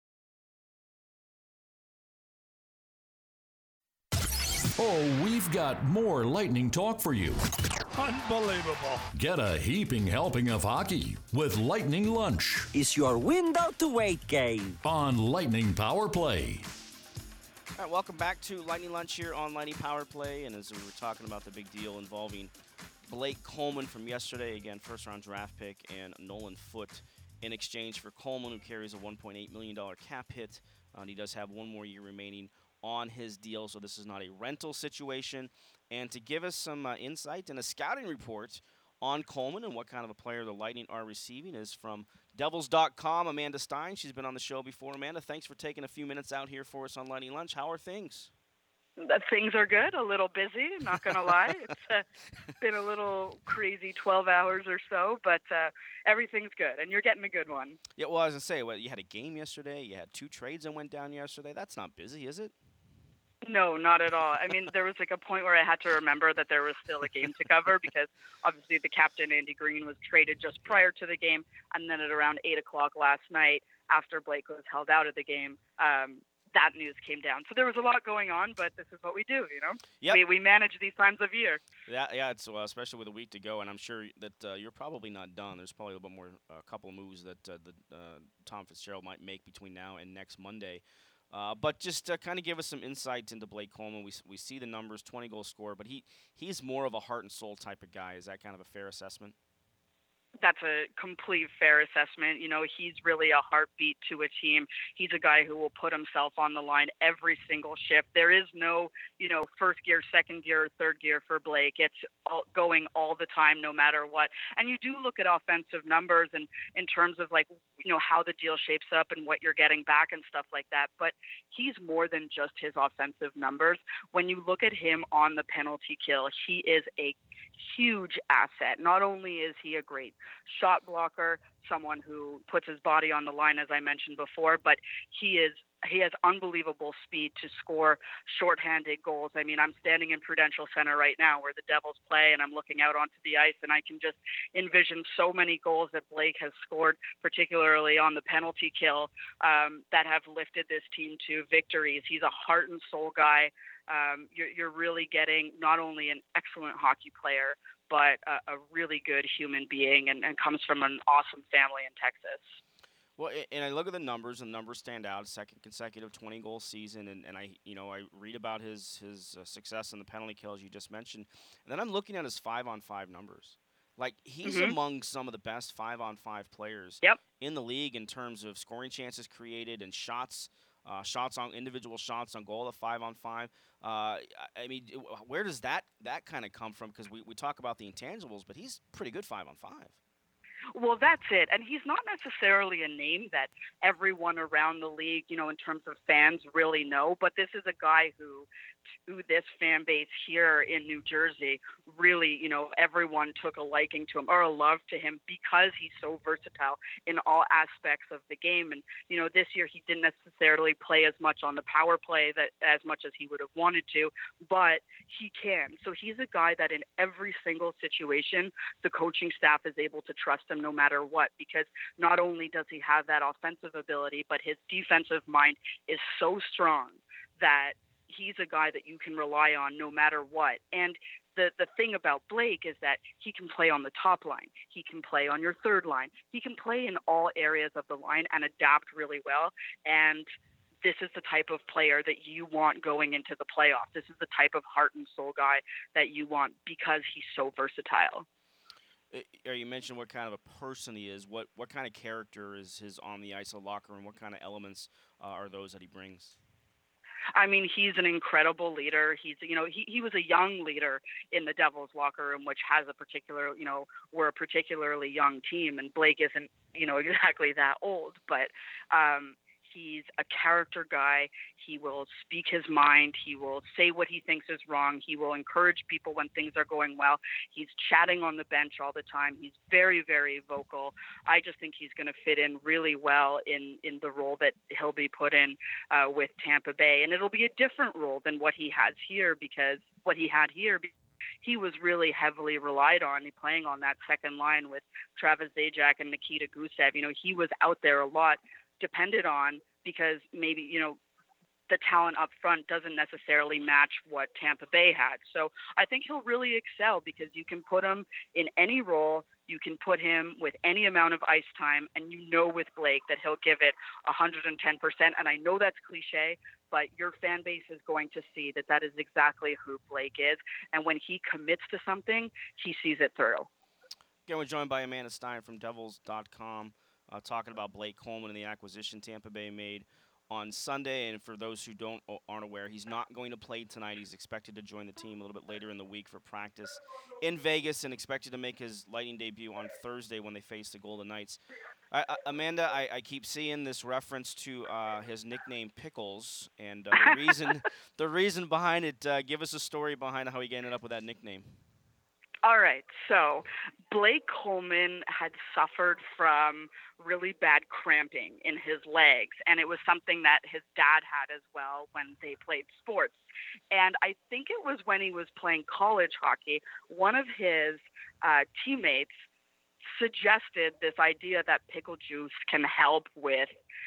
Oh, we've got more lightning talk for you. Unbelievable. Get a heaping helping of hockey with Lightning Lunch Is your window to wait game. on Lightning Power Play. All right, welcome back to Lightning Lunch here on Lightning Power Play. And as we were talking about the big deal involving Blake Coleman from yesterday, again, first round draft pick, and Nolan Foote in exchange for Coleman, who carries a $1.8 million cap hit. Uh, and he does have one more year remaining on his deal, so this is not a rental situation. And to give us some uh, insight and a scouting report on Coleman and what kind of a player the Lightning are receiving is from Devils.com, Amanda Stein. She's been on the show before. Amanda, thanks for taking a few minutes out here for us on Lightning Lunch. How are things? Things are good. A little busy, not gonna lie. It's uh, been a little crazy, 12 hours or so, but uh, everything's good, and you're getting a good one. Yeah, well, I was gonna say, well, you had a game yesterday. You had two trades that went down yesterday. That's not busy, is it? No, not at all. I mean, there was like a point where I had to remember that there was still a game to cover because obviously the captain Andy Greene was traded just prior to the game, and then at around eight o'clock last night, after Blake was held out of the game, um, that news came down. So there was a lot going on, but this is what we do, you know. Yep. We we manage these times of year. Yeah, yeah. It's uh, especially with a week to go, and I'm sure that uh, you're probably not done. There's probably a little bit more, a couple of moves that uh, the, uh, Tom Fitzgerald might make between now and next Monday. Uh, but just to kind of give us some insights into Blake Coleman. We, we see the numbers, 20 goal scorer, but he he's more of a heart and soul type of guy. Is that kind of a fair assessment? That's a complete fair assessment. You know, he's really a heartbeat to a team. He's a guy who will put himself on the line every single shift. There is no, you know, first gear, second gear, third gear for Blake. It's all, going all the time, no matter what. And you do look at offensive numbers and in terms of like, you know, how the deal shapes up and what you're getting back and stuff like that. But he's more than just his offensive numbers. When you look at him on the penalty kill, he is a huge asset. Not only is he a great shot blocker, someone who puts his body on the line, as I mentioned before, but he is he has unbelievable speed to score shorthanded goals. I mean, I'm standing in Prudential Center right now where the Devils play, and I'm looking out onto the ice, and I can just envision so many goals that Blake has scored, particularly on the penalty kill, um, that have lifted this team to victories. He's a heart and soul guy. Um, you're, you're really getting not only an excellent hockey player, but a, a really good human being, and, and comes from an awesome family in Texas. Well, and I look at the numbers, and the numbers stand out. Second consecutive 20 goal season, and, and I you know I read about his his uh, success in the penalty kills you just mentioned, and then I'm looking at his five on five numbers. Like he's Mhm. among some of the best five on five players Yep. in the league in terms of scoring chances created and shots, uh, shots on individual shots on goal. The five on five. Uh, I- mean, where does that that kind of come from? Because we, we talk about the intangibles, but he's pretty good five on five. Well, that's it. And he's not necessarily a name that everyone around the league, you know, in terms of fans really know, but this is a guy who to this fan base here in New Jersey, really, you know, everyone took a liking to him or a love to him because he's so versatile in all aspects of the game. And, you know, this year he didn't necessarily play as much on the power play that as much as he would have wanted to, but he can. So he's a guy that in every single situation, the coaching staff is able to trust him no matter what, because not only does he have that offensive ability, but his defensive mind is so strong that he's a guy that you can rely on no matter what. And the the thing about Blake is that he can play on the top line. He can play on your third line. He can play in all areas of the line and adapt really well. And this is the type of player that you want going into the playoffs. This is the type of heart and soul guy that you want because he's so versatile. You mentioned what kind of a person he is. What what kind of character is his on the ice, or locker room? What kind of elements uh, are those that he brings? I mean, he's an incredible leader. He's, you know, he, he was a young leader in the Devils locker room, which has a particular, you know, we're a particularly young team, and Blake isn't, you know, exactly that old, but um, He's a character guy. He will speak his mind. He will say what he thinks is wrong. He will encourage people when things are going well. He's chatting on the bench all the time. He's very, very vocal. I just think he's going to fit in really well in in the role that he'll be put in uh, with Tampa Bay, and it'll be a different role than what he has here because what he had here he was really heavily relied on playing on that second line with Travis Zajac and Nikita Gusev. You know, he was out there a lot depended on because maybe you know the talent up front doesn't necessarily match what Tampa Bay had. So I think he'll really excel because you can put him in any role, you can put him with any amount of ice time, and you know with Blake that he'll give it 110%. And I know that's cliche, but your fan base is going to see that that is exactly who Blake is. And when he commits to something, he sees it through. Again, we're joined by Amanda Stein from Devils.com uh, talking about Blake Coleman and the acquisition Tampa Bay made on Sunday. And for those who don't aren't aware, he's not going to play tonight. He's expected to join the team a little bit later in the week for practice in Vegas, and expected to make his Lightning debut on Thursday when they face the Golden Knights. I, I, Amanda, I, I, keep seeing this reference to uh, his nickname Pickles, and uh, the reason the reason behind it. Uh, give us a story behind how he ended up with that nickname. All right. So Blake Coleman had suffered from really bad cramping in his legs, and it was something that his dad had as well when they played sports. And I think it was when he was playing college hockey, one of his uh, teammates suggested this idea that pickle juice can help with